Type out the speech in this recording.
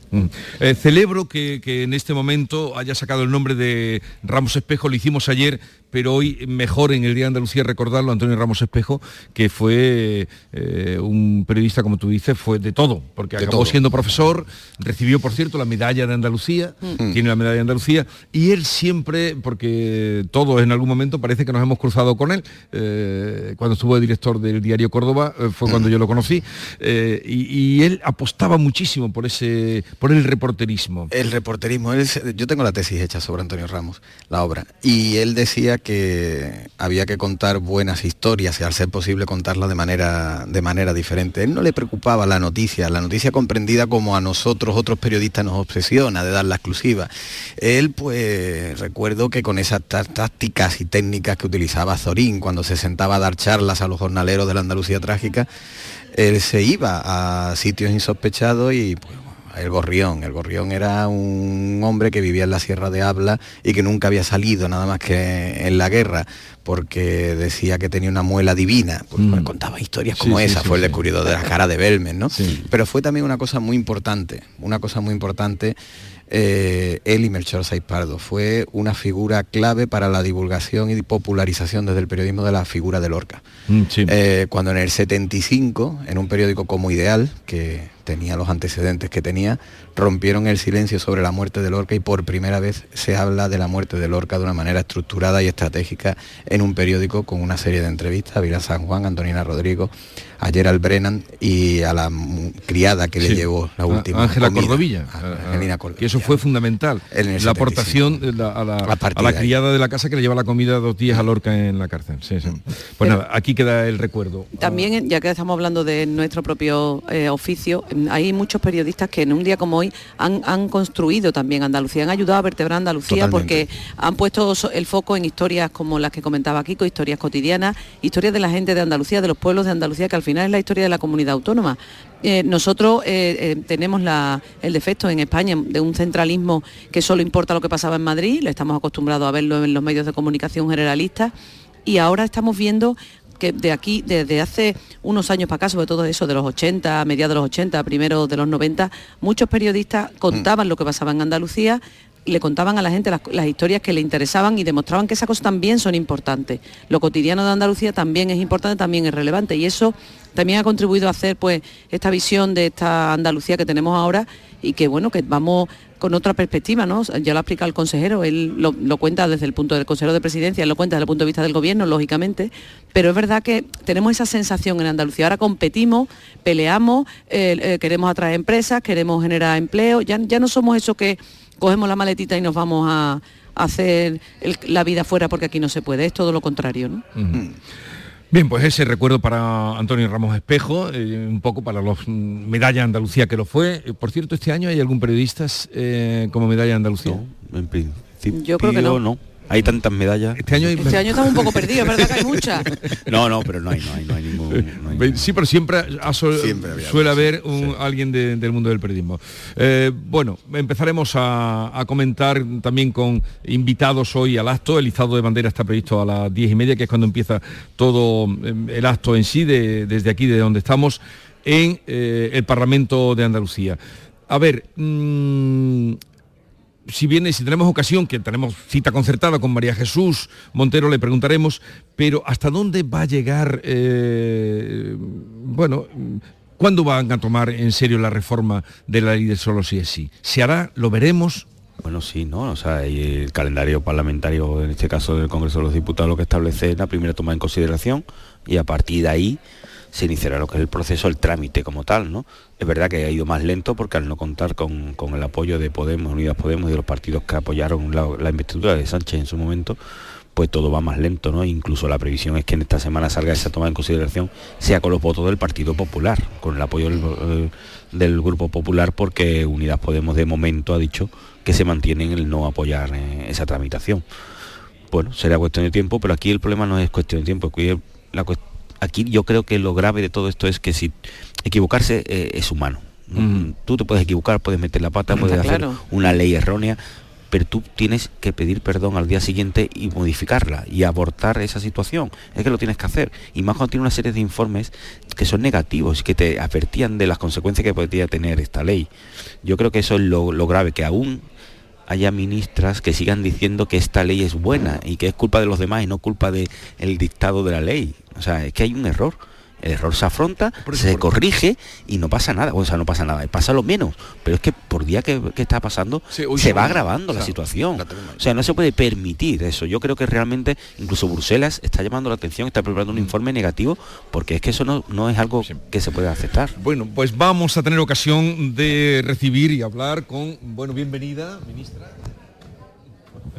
Mm. Eh, celebro que, que en este momento haya sacado el nombre de Ramos Espejo, lo hicimos ayer, pero hoy mejor en el Día de Andalucía recordarlo, Antonio Ramos Espejo, que fue eh, un periodista, como tú dices, fue de todo, porque De acabó todo. siendo profesor, recibió, por cierto, la medalla de Andalucía, Mm. tiene la medalla de Andalucía, y él siempre, porque todos en algún momento parece que nos hemos cruzado con él, eh, cuando estuvo de director del diario Córdoba, eh, fue cuando yo lo conocí, eh, y, y él apostaba muchísimo por ese, por el reporterismo. El reporterismo, él yo tengo la tesis hecha sobre Antonio Ramos, la obra, y él decía que había que contar buenas historias y al ser posible contarlas de manera, de manera diferente. Él no le preocupaba la noticia, la noticia comprendida como a nosotros otros periodistas nos obsesiona de dar la exclusiva. Él pues recuerdo que con esas tá- tácticas y técnicas que utilizaba Zorín cuando se sentaba a dar charlas a los jornaleros de la Andalucía trágica, él se iba a sitios insospechados y pues, el gorrión. El gorrión era un hombre que vivía en la Sierra de Habla y que nunca había salido nada más que en la guerra porque decía que tenía una muela divina. Pues, pues, contaba historias como Mm. Sí, esa, sí, fue el descubridor de la cara de Belmes, ¿no? Pero fue también una cosa muy importante, una cosa muy importante. eh, él y Melchor Saiz Pardo fue una figura clave para la divulgación y popularización desde el periodismo de la figura de Lorca. Mm. Eh, cuando en el 75, en un periódico como Ideal, que tenía los antecedentes que tenía, rompieron el silencio sobre la muerte de Lorca y por primera vez se habla de la muerte de Lorca de una manera estructurada y estratégica en un periódico con una serie de entrevistas, a Vila San Juan, Antonina Rodrigo, ayer al Brennan y a la criada que le llevó la última. Ángela Cordovilla. Que eso fue fundamental. la aportación a, la, criada de la casa que le lleva la comida dos días a Lorca en la cárcel. Pues nada, aquí queda el recuerdo. También, ya que estamos hablando de nuestro propio eh, oficio, hay muchos periodistas que en un día como hoy han, construido también Andalucía, han ayudado a vertebrar Andalucía porque han puesto el foco en historias como las que comentaba Kiko, historias cotidianas, historias de la gente de Andalucía, de los pueblos de Andalucía, que al final es la historia de la comunidad autónoma. Eh, nosotros eh, eh, tenemos el defecto en España de un centralismo que solo importa lo que pasaba en Madrid, le estamos acostumbrados a verlo en los medios de comunicación generalistas y ahora estamos viendo que de aquí, desde hace unos años para acá, sobre todo eso de los 80, mediados de los 80, primeros de los 90, muchos periodistas contaban lo que pasaba en Andalucía, le contaban a la gente las, historias que le interesaban y demostraban que esas cosas también son importantes. Lo cotidiano de Andalucía también es importante, también es relevante y eso también ha contribuido a hacer pues esta visión de esta Andalucía que tenemos ahora y que bueno, que vamos con otra perspectiva, ¿no? Ya lo ha explicado el consejero, él lo, cuenta desde el punto del consejero de presidencia, él lo cuenta desde el punto de vista del gobierno, lógicamente, pero es verdad que tenemos esa sensación en Andalucía. Ahora competimos, peleamos, eh, eh, queremos atraer empresas, queremos generar empleo, ya, ya no somos eso que cogemos la maletita y nos vamos a, hacer la vida fuera porque aquí no se puede, es todo lo contrario. ¿no? Bien, pues ese recuerdo para Antonio Ramos Espejo, eh, un poco para los mm, medalla Andalucía que lo fue. Eh, por cierto, este año hay algún periodista eh, como medalla Andalucía. en principio Yo creo que no. Hay tantas medallas. Este año, este año estamos un poco perdidos, ¿verdad que hay muchas? No, no, pero no hay, no hay, no hay ningún... Sí, pero siempre, suele haber un, alguien del mundo del periodismo. Eh, bueno, empezaremos a, comentar también con invitados hoy al acto. El izado de bandera está previsto a las diez y media, que es cuando empieza todo em, el acto en sí, desde aquí, de donde estamos, en eh, el Parlamento de Andalucía. A ver, mm, si viene, si tenemos ocasión, que tenemos cita concertada con María Jesús Montero, le preguntaremos, pero ¿hasta dónde va a llegar, eh, bueno, cuándo van a tomar en serio la reforma de la ley de solo si es sí? ¿Se hará? ¿Lo veremos? Bueno, sí, ¿no? O sea, el calendario parlamentario, en este caso del Congreso de los Diputados, lo que establece la primera toma en consideración y a partir de ahí se iniciará lo que es el proceso, el trámite como tal, ¿no? Es verdad que ha ido más lento porque al no contar con, el apoyo de Podemos, Unidas Podemos y de los partidos que apoyaron la, investidura de Sánchez en su momento, pues todo va más lento, ¿no? Incluso la previsión es que en esta semana salga esa toma en consideración, sea con los votos del Partido Popular, con el apoyo del, eh, Grupo Popular, porque Unidas Podemos de momento ha dicho que se mantiene en el no apoyar eh, esa tramitación. Bueno, será cuestión de tiempo, pero aquí el problema no es cuestión de tiempo, aquí la cuestión aquí yo creo que lo grave de todo esto es que si equivocarse eh, es humano. Tú te puedes equivocar, puedes meter la pata, puedes hacer una ley errónea, pero tú tienes que pedir perdón al día siguiente y modificarla y abortar esa situación. Es que lo tienes que hacer. Y más cuando tiene una serie de informes que son negativos y que te advertían de las consecuencias que podría tener esta ley. Yo creo que eso es lo, lo grave, que aún haya ministras que sigan diciendo que esta ley es buena y que es culpa de los demás y no culpa del dictado de la ley. O sea, es que hay un error. El error se afronta, se corrige y no pasa nada. O sea, no pasa nada, pasa lo menos. Pero es que por día que, está pasando, se va agravando la situación. o sea, no se puede permitir eso. Yo creo que realmente, incluso Bruselas está llamando la atención, está preparando un mm. informe negativo, porque es que eso no, no es algo que se puede aceptar. Bueno, pues vamos a tener ocasión de recibir y hablar con, bueno, bienvenida, ministra.